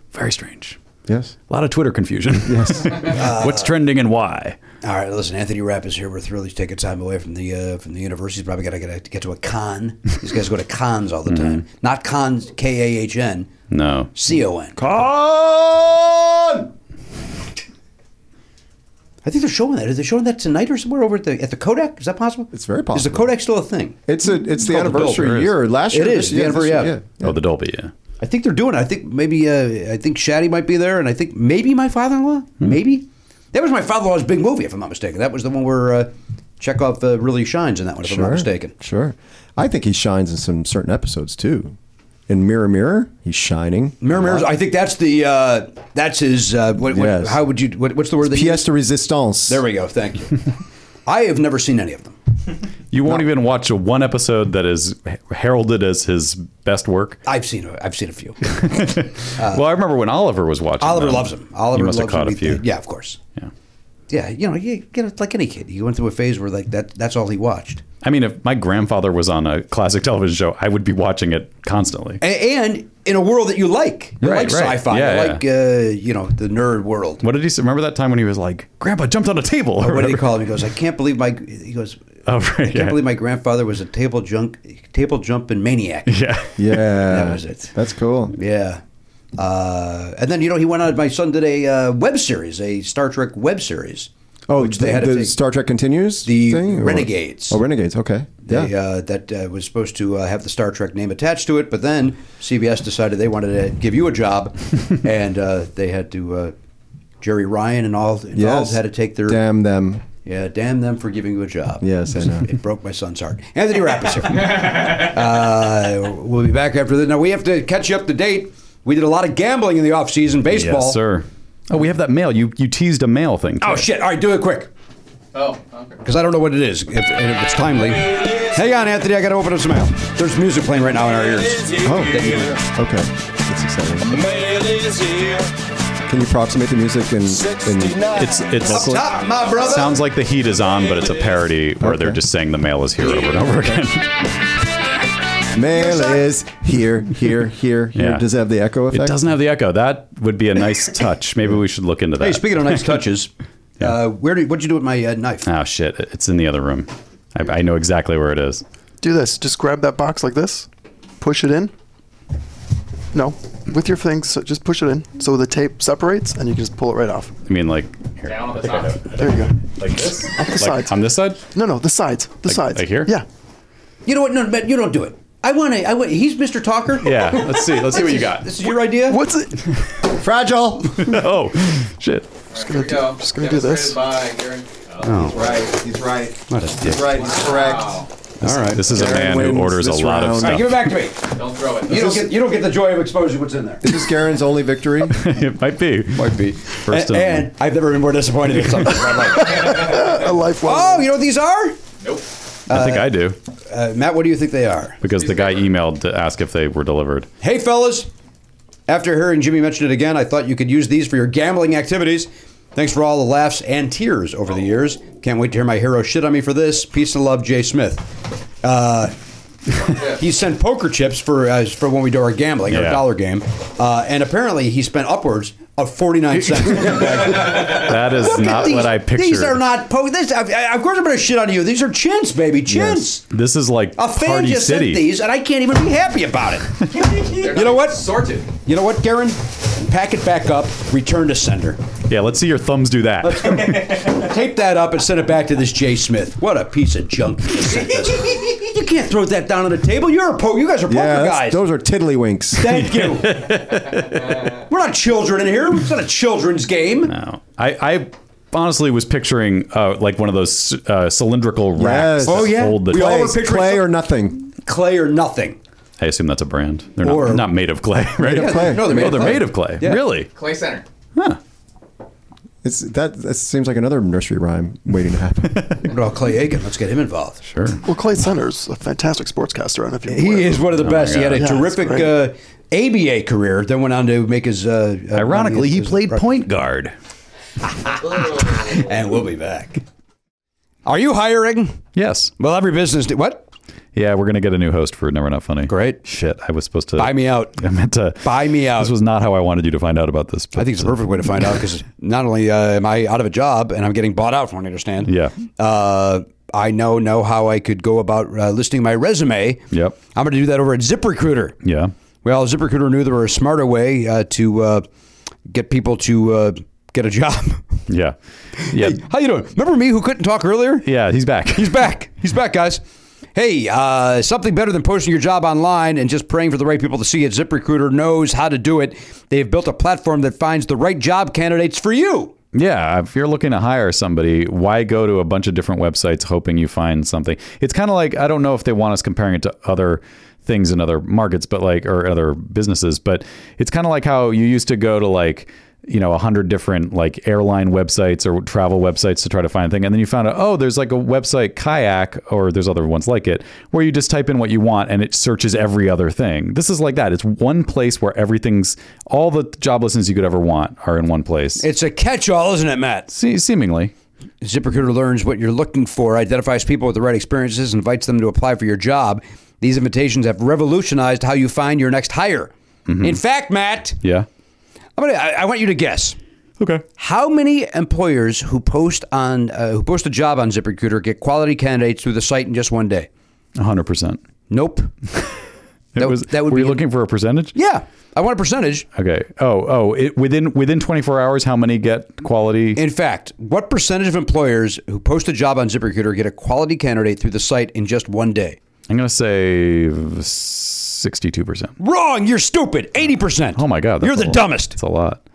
Very strange. Yes. A lot of Twitter confusion. Yes. What's trending and why? uh, All right, listen. Anthony Rapp is here. We're thrilled he's taking time away from the uh, from the university. He's probably got to get get to a con. These guys go to cons all Mm-hmm. the time. Not cons, K A H N, No. C O N. Con! I think they're showing that. Is they showing that tonight or somewhere over at the at the Kodak? Is that possible? It's very Is the possible. Kodak still a thing? It's a it's the called the Bill, anniversary there is. year. Last It year is, this- the yeah, anniversary, this year, yeah. Oh, the Dolby. Yeah. I think they're doing it. I think maybe uh, I think Shaddy might be there, and I think maybe my father-in-law. Hmm. Maybe that was my father-in-law's big movie, if I'm not mistaken. That was the one where uh, Chekhov uh, really shines in that one, if I'm not mistaken. Sure. I think he shines in some certain episodes too. In Mirror Mirror, he's shining. Mirror, mirrors. I think that's the uh, that's his. Uh, what, what, Yes. How would you? What, what's the word? that you- Pièce de résistance. There we go. Thank you. I have never seen any of them. You won't even watch a one episode that is heralded as his best work. I've seen. a- I've seen a few. well, I remember when Oliver was watching. Uh, Oliver them. loves them. Oliver you must loves have caught them. a few. Yeah, of course. Yeah. yeah, you know, you, you know, it's like any kid. You went through a phase where like that that's all he watched. I mean, if my grandfather was on a classic television show, I would be watching it constantly. A- and in a world that you like, you Right, like right. sci-fi, Yeah, you yeah. like uh, you know the nerd world. What did he say? Remember that time when he was like, "Grandpa jumped on a table"? Or What did he whatever? call him? He goes, I can't believe my. He goes, Oh, right, I can't yeah. believe my grandfather was a table junk, table jumping maniac. Yeah. Yeah, That was it. That's cool. Yeah. Uh, and then you know he went on. My son did a uh, web series, a Star Trek web series. Oh, which the, they had to the take. Star Trek continues. The thing, or- Renegades. Oh, Renegades. Okay. They, yeah. uh, that uh, was supposed to uh, have the Star Trek name attached to it, but then CBS decided they wanted to give you a job, and uh, they had to uh, Jerry Ryan and all involved Yes. had to take their damn them. yeah damn them for giving you a job. Yes, I know. it broke my son's heart. Anthony Rapp is here. uh, we'll be back after this. Now we have to catch you up to date. We did a lot of gambling in the off season baseball. Yes, sir. Oh, we have that mail. You you teased a mail thing. Oh too. shit! All right, do it quick. Oh, okay. because I don't know what it is, if, and if it's timely. Hang on, Anthony, I got to open up some mail. There's music playing right now in our ears. Oh, okay. That's exciting. Mail is here. Can you approximate the music in? in Oh, It's it's Up top, my brother. sounds like the heat is on, but it's a parody where they're Okay. just saying the mail is here over and over again. mail is here, here, here, here. Yeah. Does it have the echo effect? It doesn't have the echo. That would be a nice touch. Maybe we should look into that. hey, speaking of nice touches, uh, where did what'd you do with my uh, knife? Oh shit! It's in the other room. I, I know exactly where it is. Do this. Just grab that box like this, push it in. No, with your thing, so just push it in so the tape separates and you can just pull it right off. I mean, like here, Down on the top. There you go. like this, the like sides. on this side. No, no, the sides. The Like- sides. like here? Yeah. You know what? No, Matt, you don't do it. I want to. I want. He's Mr. Talker. Yeah. Let's see. Let's see what you got. This is your idea. What's it? Fragile. oh shit! Just gonna do- just gonna do this. Oh. right. He's right. Not a dick. Right. He's correct. All right. This is a Darren man wins who orders a this lot of round. stuff. Give it back to me. Don't throw it. You don't get. You don't get the joy of exposing what's in there. Is this Garen's only victory? it might be. Might be. First and, of all. and I've never been more disappointed in something. in my life. A life well. oh, you know what these are? Nope. I think I do Uh, Matt, what do you think they are? because the guy emailed to ask if they were delivered. Hey, fellas. After hearing Jimmy mention it again, I thought you could use these for your gambling activities. Thanks for all the laughs and tears over the years. Can't wait to hear my hero shit on me for this. Peace and love, Jay Smith. Uh, he sent poker chips for uh, for when we do our gambling, our Yeah. dollar game, uh, and apparently he spent upwards of forty nine cents. That is Look at not these. what I pictured. These are not poker. This, I, I, of course, I'm going to shit on you. These are chintz, baby, chintz. This is like A fan Party just City. sent these, and I can't even be happy about it. you know what? Sorted. You know what, Garen? Pack it back up, return to sender. Yeah, let's see your thumbs do that. Tape that up and send it back to this Jay Smith. What a piece of junk you just sent us. You can't throw that down on the table. You're a po- you guys are poker yeah, that's- guys. those are tiddlywinks. Thank you. We're not children in here. It's not a children's game. No. I, I honestly was picturing uh, like one of those uh, cylindrical racks. Yes. Oh, that yeah. Hold the We all Clay, were picturing clay some- or nothing. Clay or nothing. I assume that's a brand. They're not, Or- not made of clay, right? of clay. No, they're made oh, of they're clay. made of clay. Yeah. Really? Clay Center. Huh. It's that. That seems like another nursery rhyme waiting to happen. What about Clay Aiken? Let's get him involved. Sure. Well, Clay Center's a fantastic sportscaster. I don't know if you He is one of the best. He had a Yeah, it's terrific great. uh, ABA career, then went on to make his. Uh, uh, Ironically, he his- played point guard. And we'll be back. Are you hiring? Yes. Well, every business. Do- what? Yeah, we're gonna get a new host for Never Not Funny. Great. Shit, I was supposed to Buy me out. I meant to Buy me out. This was not how I wanted you to find out about this. But I think it's a perfect way to find out because not only uh, am I out of a job and I'm getting bought out, from what I understand. Yeah. Uh, I now know how I could go about uh, listing my resume. Yep. I'm going to do that over at ZipRecruiter. Yeah. Well, ZipRecruiter knew there were a smarter way uh, to uh, get people to uh, get a job. Yeah. Yeah. how you doing? Remember me who couldn't talk earlier? Yeah, he's back. He's back. He's back, guys. Hey, uh, something better than posting your job online and just praying for the right people to see it. ZipRecruiter knows how to do it. They've built a platform that finds the right job candidates for you. Yeah, if you're looking to hire somebody, why go to a bunch of different websites hoping you find something? It's kind of like I don't know if they want us comparing it to other things in other markets, but like or other businesses, but it's kind of like how you used to go to like you know a hundred different like airline websites or travel websites to try to find a thing and then you found out oh there's like a website kayak or there's other ones like it where you just type in what you want and it searches every other thing this is like that it's one place where everything's all the job listings you could ever want are in one place It's a catch all, isn't it, Matt? Se- seemingly ZipRecruiter learns what you're looking for, identifies people with the right experiences, invites them to apply for your job. These invitations have revolutionized how you find your next hire. In fact, Matt, Yeah. I'm gonna, I, I want you to guess Okay. how many employers who post on uh, who post a job on ZipRecruiter get quality candidates through the site in just one day. 100%. Nope. It That- was, that would were be- you looking for a percentage? yeah, I want a percentage. Okay. Oh, oh, it, within within 24 hours, how many get quality? In fact, what percentage of employers who post a job on ZipRecruiter get a quality candidate through the site in just one day? I'm going to say 62%. Wrong. You're stupid. Eighty percent. Oh my God. that's You're a the lot. dumbest. That's a lot.